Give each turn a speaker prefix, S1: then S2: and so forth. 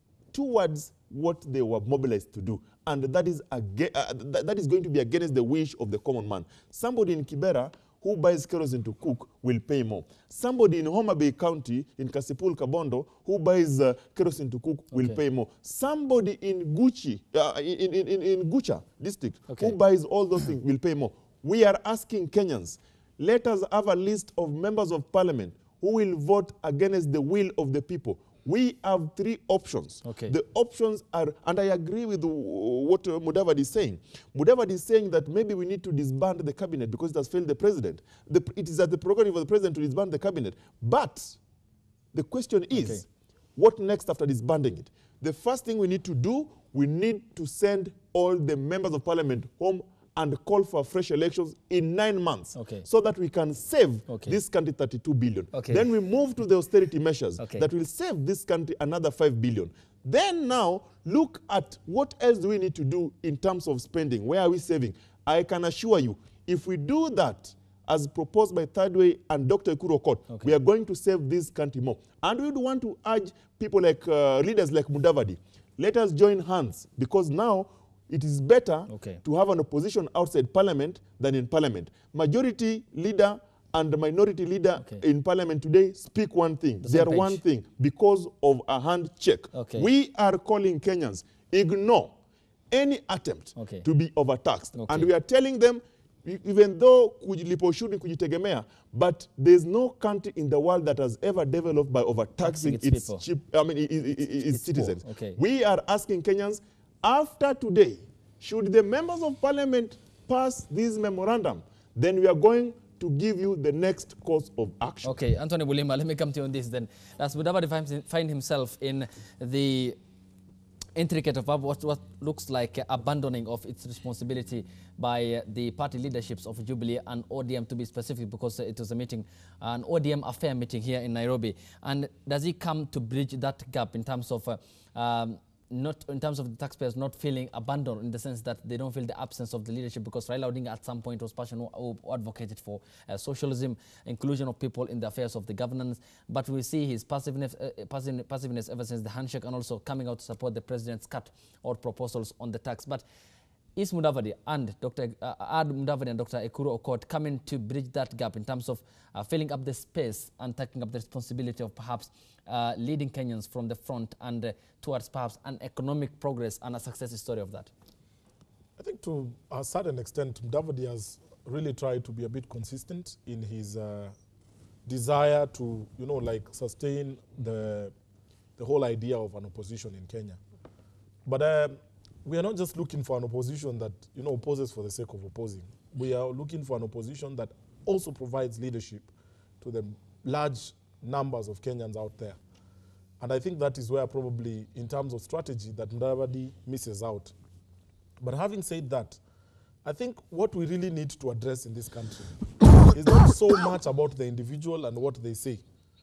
S1: towards what they were mobilized to do. And that is, uh, th that is going to be against the wish of the common man. Somebody in Kibera who buys kerosene to cook will pay more. Somebody in Homa Bay County, in Kasipul Kabondo, who buys uh, kerosene to cook will
S2: Okay.
S1: pay more. Somebody in Gucci, uh, in, in, in, in Gucha district,
S2: Okay.
S1: who buys all those things will pay more. We are asking Kenyans, let us have a list of members of parliament who will vote against the will of the people. We have three options.
S2: Okay.
S1: The options are, and I agree with what uh, Mudavadi is saying. Mudavadi is saying that maybe we need to disband the cabinet because it has failed the president. The, it is at the prerogative of the president to disband the cabinet. But the question is,
S2: Okay.
S1: what next after disbanding it? The first thing we need to do, we need to send all the members of parliament home and call for fresh elections in nine months
S2: Okay.
S1: so that we can save
S2: Okay.
S1: this country 32 billion.
S2: Okay.
S1: Then we move to the austerity measures that will save this country another 5 billion. Then now look at what else do we need to do in terms of spending? Where are we saving? I can assure you, if we do that as proposed by Third Way and Dr. Ekuru Aukot,
S2: Okay.
S1: we are going to save this country more. And we would want to urge people like uh, leaders like Mudavadi, let us join hands because now it is better
S2: Okay.
S1: to have an opposition outside parliament than in parliament. Majority leader and minority leader
S2: Okay.
S1: in parliament today speak one thing.
S2: The
S1: They are one thing because of a handshake.
S2: Okay.
S1: We are calling Kenyans, ignore any attempt to be overtaxed. And we are telling them, even though kulipa ushuru ni kujitegemea, but there's no country in the world that has ever developed by overtaxing
S2: its
S1: its, cheap, I mean, i- i- i- its, citizens. We are asking Kenyans, after today, should the members of parliament pass this memorandum, then we are going to give you the next course of action.
S2: Okay, Anthony Bulima, let me come to you on this then. Does Mudavadi find, himself in the intricate of what, what looks like abandoning of its responsibility by the party leaderships of Jubilee and ODM to be specific because it was a meeting, an ODM affair meeting here in Nairobi. And does he come to bridge that gap in terms of uh, um, not in terms of the taxpayers not feeling abandoned in the sense that they don't feel the absence of the leadership because Raila Odinga at some point was passionate who who advocated for uh, socialism, inclusion of people in the affairs of the governance. But we see his passiveness, uh, passive, passiveness ever since the handshake and also coming out to support the president's cut or proposals on the tax. But is Mudavadi and Dr. Uh, Ad Mudavadi and Dr. Ekuru Aukot coming to bridge that gap in terms of uh, filling up the space and taking up the responsibility of perhaps uh, leading Kenyans from the front and uh, towards perhaps an economic progress and a success story of that?
S3: I think to a certain extent, Mudavadi has really tried to be a bit consistent in his uh, desire to, you know, like sustain the, the whole idea of an opposition in Kenya. But um, we are not just looking for an opposition that, you know, opposes for the sake of opposing. We are looking for an opposition that also provides leadership to the large numbers of Kenyans out there. And I think that is where probably, in terms of strategy, that Mudavadi misses out. But having said that, I think what we really need to address in this country is not so much about the individual and what they say,